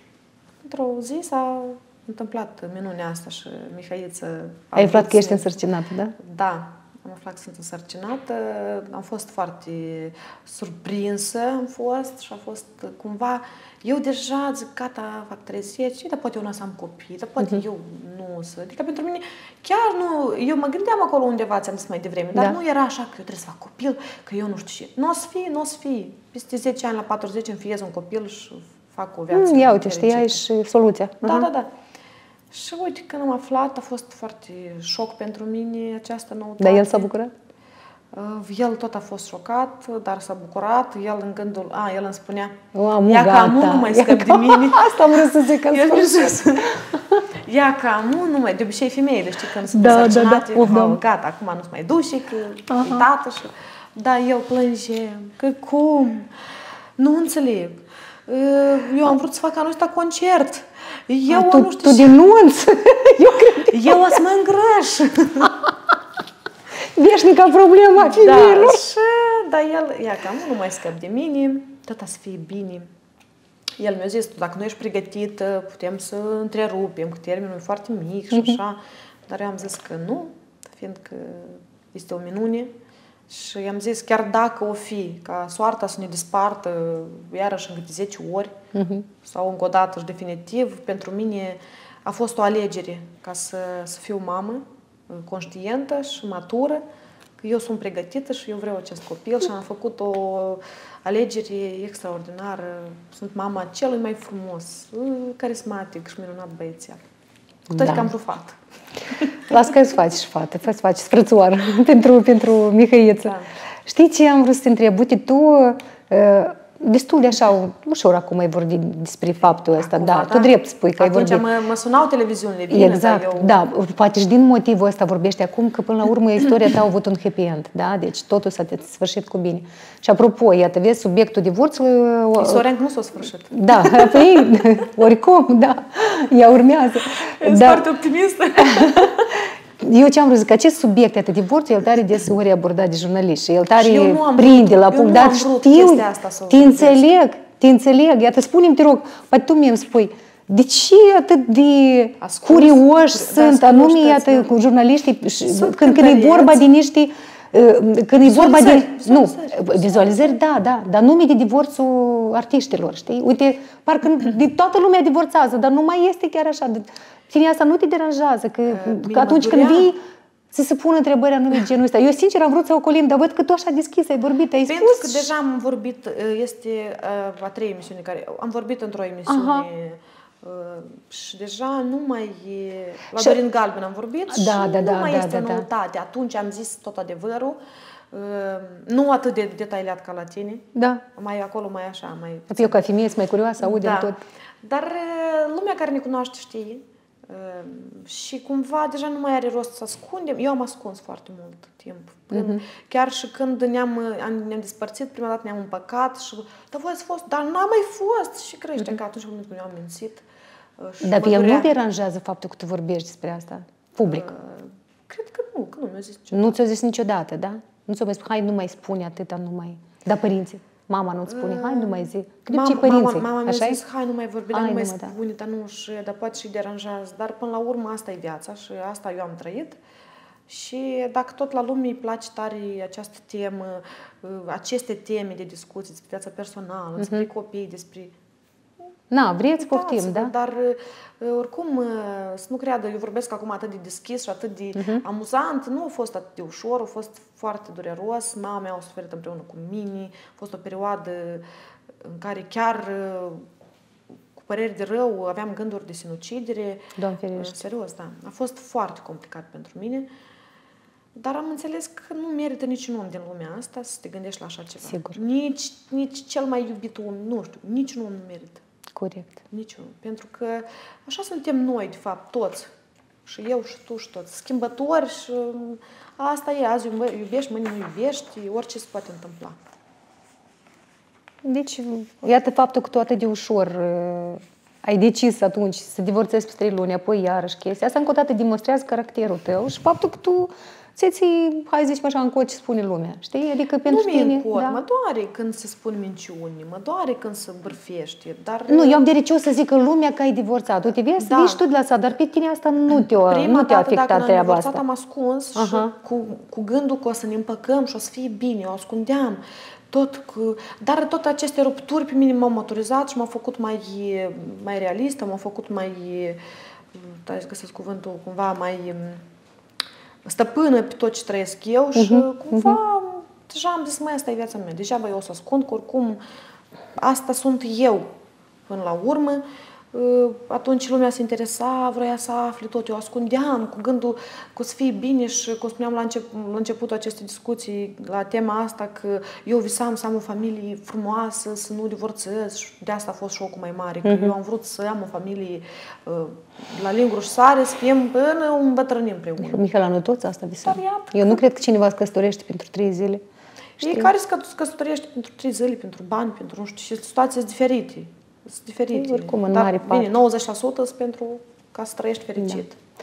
într-o zi s-a întâmplat minunea asta și Mihaiță... a Ai aflat vrut că ești să- însărcinată, da? da, am aflat că sunt însărcinată, am fost foarte surprinsă, am fost și a fost cumva, eu deja zic, gata, fac 30, dar poate eu nu o să am copii, dar poate eu nu o să, adică pentru mine, chiar nu, eu mă gândeam acolo undeva, ți-am zis mai devreme, dar Da. nu era așa că eu trebuie să fac copil, că eu nu știu ce, nu o să fie, nu o să fie, peste 10 ani, la 40 îmi fiez un copil și fac o viață Mm, Ia uite, știi, ai fericită. și soluția. Da, Mhm. da, da. Și uite, când am aflat, a fost foarte șoc pentru mine această noutate. Dar el s-a bucurat? Uh, El tot a fost șocat, dar s-a bucurat. El în gândul... A, el îmi spunea... O, amu, Ia ca amu, gata. nu mai Ia scăp de ca- mine. Asta am vrut să zic în El sfârșit. mi Ia ca amu, nu mai... De obicei femeile, știi, când sunt Da, da, da. însărcinate, Of, da. "Oh, gata, acum nu-ți mai duci și că e tată și... Da, eu plângem, că cum? Nu înțeleg. Uh, Eu am vrut să fac anul ăsta concert. Eu tu, nu știu tu ce- denunți? Eu cred Eu o să mă îngrăș. veșnica problema Da, femeilor. și, dar el, ia cam, nu mai scap de mine, tot să fie bine. El mi-a zis, dacă nu ești pregătită, putem să întrerupem, că termenul e foarte mic și așa. Dar eu am zis că nu, fiindcă este o minune. Și i-am zis, chiar dacă o fi, ca soarta să ne dispartă iarăși în câte 10 ori, sau încă o dată și definitiv, pentru mine a fost o alegere ca să, să fiu mamă conștientă și matură, că eu sunt pregătită și eu vreau acest copil și am făcut o alegere extraordinară. Sunt mama celui mai frumos, uh, carismatic și minunat băiețel. Cu toate Da. că am vrut fată. Las că îți faci și fată, fă să faci frățoară pentru, pentru Mihăieță. Da. Știi ce am vrut să te întreb? Uite, tu uh, destul de așa ușor acum ai vorbit despre faptul ăsta, Acum, da, tu drept spui că ai Atunci vorbit. mă, mă sunau televiziunile, bine, Exact, dar eu... da, poate și din motivul ăsta vorbești acum că până la urmă istoria ta a avut un happy end, da? Deci totul s-a sfârșit cu bine. Și apropo, iată, vezi, subiectul divorțului... Soren nu s-a sfârșit. Da, păi, oricum, da, ea urmează. Ești Dar foarte optimistă. eu ce am vrut, că acest subiect, iată, divorțul, el tare deseori abordat de jurnaliști și el tare Și eu nu am prinde vrut- la eu punct, nu dar am vrut știu, chestia asta să o te vorbesc. înțeleg, te înțeleg, iată, spune-mi, te rog, poate tu mie îmi spui, de ce atât de Ascuns? curioși Da, sunt anume, ascultați, iată, da. cu jurnaliștii, și Sunt când, când e cântăreți. vorba de niște uh, când e vorba de... Vizualizări, Nu, vizualizări. vizualizări, da, da, dar nume de divorțul artiștilor, știi? Uite, parcă de toată lumea divorțează, dar nu mai este chiar așa. De- Tine asta nu te deranjează, că, că mine atunci mă când durea. vii să se pună întrebări anume de genul ăsta. Eu, sincer, am vrut să ocolim, dar văd că tu așa deschis ai vorbit, ai Pentru spus. că deja am vorbit, este uh, a treia emisiune care... Am vorbit într-o emisiune Aha. uh, și deja nu mai e... La Și- Dorin Galben am vorbit Da, și da, nu da, mai da, este da, da. noutate. Atunci am zis tot adevărul. Uh, nu atât de detaliat ca la tine. Da. Mai acolo, mai așa, mai... Eu, ca femeie, sunt mai curioasă, audem da. tot. Dar uh, lumea care ne cunoaște știe uh, și cumva deja nu mai are rost să ascundem. Eu am ascuns foarte mult timp. Până, Chiar și când ne-am, uh, am- ne-am despărțit, prima dată ne-am împăcat și dar voi ați fost, dar n-am mai fost și crește că atunci când eu am mințit. uh, și Dar mă pe el durea. nu deranjează faptul că tu vorbești despre asta, public. Uh, Cred că nu, că nu mi-a zis ce. Nu ți-o zis niciodată, da? Nu ți-o mai spus, hai, nu mai spune atâta, nu mai... Dar părinții, mama nu-ți spune, hai, nu mai zi. Cred ce părinții, mama, mama mi-a așa zis, hai, nu mai vorbi, dar Hai, nu mai nu, da. spune, dar nu, și, dar poate și deranjează. Dar până la urmă asta e viața și asta eu am trăit. Și dacă tot la lume îi place tare această temă, uh, aceste teme de discuții despre viața personală, despre copii, despre Na, vreți, poftim, Uitați-vă, da? Dar uh, oricum, uh, să nu creadă, eu vorbesc acum atât de deschis și atât de Mhm. amuzant, nu a fost atât de ușor, a fost foarte dureros, mama mea a suferit împreună cu mine, a fost o perioadă în care chiar uh, cu păreri de rău aveam gânduri de sinucidere. Doamne ferește. Uh, Serios, da. A fost foarte complicat pentru mine. Dar am înțeles că nu merită niciun om din lumea asta să te gândești la așa ceva. Sigur. Nici, nici cel mai iubit om, nu știu, niciun om nu merită. Corect. Niciunul. Pentru că așa suntem noi, de fapt, toți. Și eu și tu și toți. Schimbători și um, asta e. Azi iube- iubești, mâine nu iubești, orice se poate întâmpla. Deci, iată faptul că tu atât de ușor uh, ai decis atunci să divorțezi peste trei luni, apoi iarăși chestia asta încă o dată demonstrează caracterul tău și faptul că tu ți ții, hai să zicem așa, în cot ce spune lumea, știi? Adică pentru nu mi-e tine... în cot. da. Mă doare când se spun minciuni, mă doare când se bârfește, dar... Nu, eu am derecios să zic că lumea că ai divorțat. Uite, vezi, Da. da. și tu de la asta, dar pe tine asta nu te-a, Prima nu te-a dată, dacă afectat ne-am treaba divorțat, asta. am ascuns Aha. și cu, cu gândul că o să ne împăcăm și o să fie bine, o ascundeam. Tot cu, dar tot aceste rupturi pe mine m-au maturizat și m-au făcut mai, mai realistă, m-au făcut mai, hai să găsesc cuvântul, cumva mai um, stăpână pe tot ce trăiesc eu și Mhm, cumva deja am zis, mai asta e viața mea, degeaba eu o să ascund, că oricum asta sunt eu până la urmă. Uh, Atunci lumea se interesa, vrea să afle tot. Eu ascundeam cu gândul că o să fie bine și, cum spuneam la, încep, la începutul acestei discuții, la tema asta, că eu visam să am o familie frumoasă, să nu divorțez și de asta a fost șocul mai mare. Că eu am vrut să am o familie uh, la linguri și sare, să fim până îmbătrânim împreună. Mihaela, nu toți asta visăm. Dar iată Eu nu cred că cineva se căsătorește pentru trei zile. Fiecare se căs- căsătorește pentru trei zile, pentru bani, pentru nu știu, și situații sunt diferite. Sunt diferite. Oricum, în Dar, mare bine, parte. 90% sunt pentru ca să trăiești fericit.